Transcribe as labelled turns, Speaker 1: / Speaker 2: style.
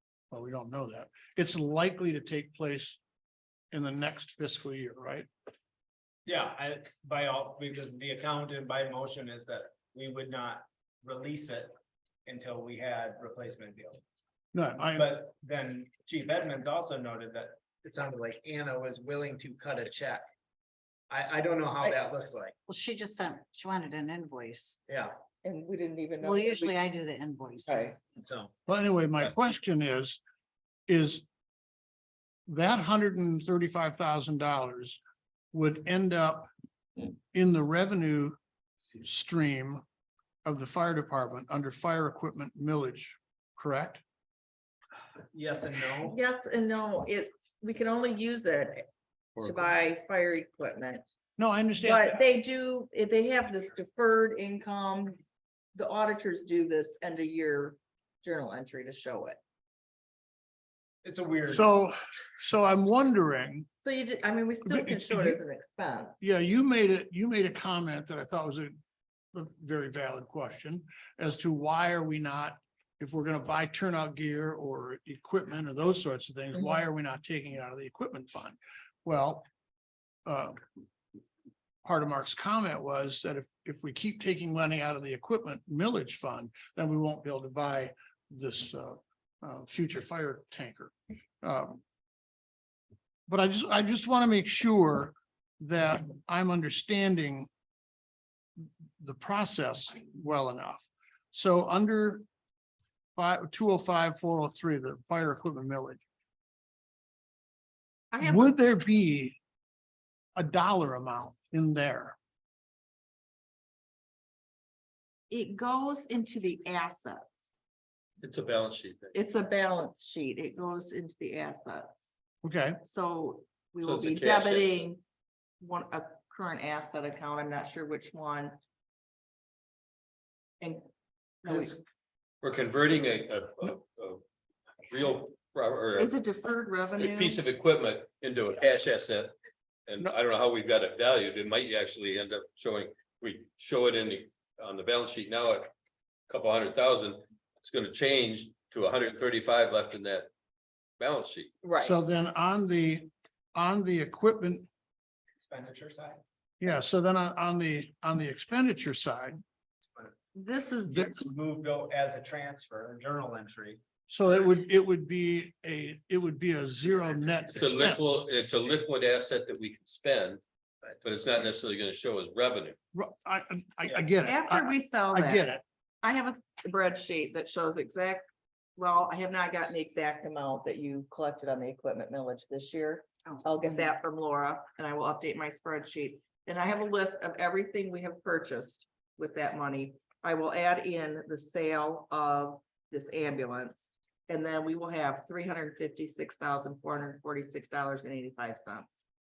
Speaker 1: well, we don't know that. It's likely to take place in the next fiscal year, right?
Speaker 2: Yeah, I, by all, because the accountant by motion is that we would not release it until we had replacement deal.
Speaker 1: No, I,
Speaker 2: But then Chief Edmonds also noted that it sounded like Anna was willing to cut a check. I, I don't know how that looks like,
Speaker 3: Well, she just sent, she wanted an invoice.
Speaker 2: yeah,
Speaker 4: And we didn't even know.
Speaker 3: Well,
Speaker 4: that we-
Speaker 3: usually I do the invoices.
Speaker 4: Right.
Speaker 2: so.
Speaker 1: well, anyway, my question is, is that hundred and thirty-five thousand dollars would end up in the revenue stream of the fire department under fire equipment millage, correct?
Speaker 2: Yes and no,
Speaker 4: Yes and no, it's, we can only use it to buy fire equipment,
Speaker 1: No, I understand.
Speaker 4: but they do, if they have this deferred income. The auditors do this end of year journal entry to show it.
Speaker 2: it's a weird.
Speaker 1: So, so I'm wondering,
Speaker 4: So you, did- I mean, we still can show it as an expense.
Speaker 1: yeah, you made it, you made a comment that I thought was a a very valid question as to why are we not, if we're gonna buy turnout gear or equipment or those sorts of things, why are we not taking it out of the equipment fund? Well, uh, part of Mark's comment was that if, if we keep taking money out of the equipment millage fund, then we won't be able to buy this uh, uh, future fire tanker. Um, But I just, I just want to make sure that I'm understanding the process well enough. So under five, two oh five, four oh three, the fire equipment millage,
Speaker 4: I have,
Speaker 1: would there be a dollar amount in there?
Speaker 4: it goes into the assets.
Speaker 2: It's a balance sheet thing.
Speaker 4: It's a balance sheet. It goes into the assets.
Speaker 1: Okay,
Speaker 4: So we
Speaker 2: So
Speaker 4: will
Speaker 2: it's a
Speaker 4: be
Speaker 2: cash asset.
Speaker 4: debiting one, a current asset account, I'm not sure which one. And. no, wait,
Speaker 5: We're converting a, a, a, a real, or a
Speaker 4: Is it deferred revenue?
Speaker 5: a piece of equipment into a cash asset. And I don't know how we've got it valued. It might actually end up showing, we show it in the, on the balance sheet now at a couple hundred thousand. It's gonna change to hundred and thirty-five left in that balance sheet.
Speaker 4: Right,
Speaker 1: so then on the, on the equipment,
Speaker 2: Expenditure side.
Speaker 1: yeah, so then on, on the, on the expenditure side,
Speaker 4: this is,
Speaker 1: Th-
Speaker 2: It's moved out as a transfer, a journal entry.
Speaker 1: so it would, it would be a, it would be a zero net
Speaker 5: It's a
Speaker 1: expense.
Speaker 5: liquid, it's a liquid asset that we can spend, but it's not necessarily gonna show as revenue.
Speaker 1: Ru- I, I, I get it.
Speaker 4: after
Speaker 1: I,
Speaker 4: we sell
Speaker 1: I get
Speaker 4: that,
Speaker 1: it.
Speaker 4: I have a spreadsheet that shows exact. Well, I have not gotten the exact amount that you collected on the equipment millage this year.
Speaker 3: Oh.
Speaker 4: I'll
Speaker 1: Mm-hmm.
Speaker 4: get that from Laura and I will update my spreadsheet. And I have a list of everything we have purchased with that money. I will add in the sale of this ambulance. And then we will have three hundred and fifty-six thousand, four hundred and forty-six dollars and eighty-five cents.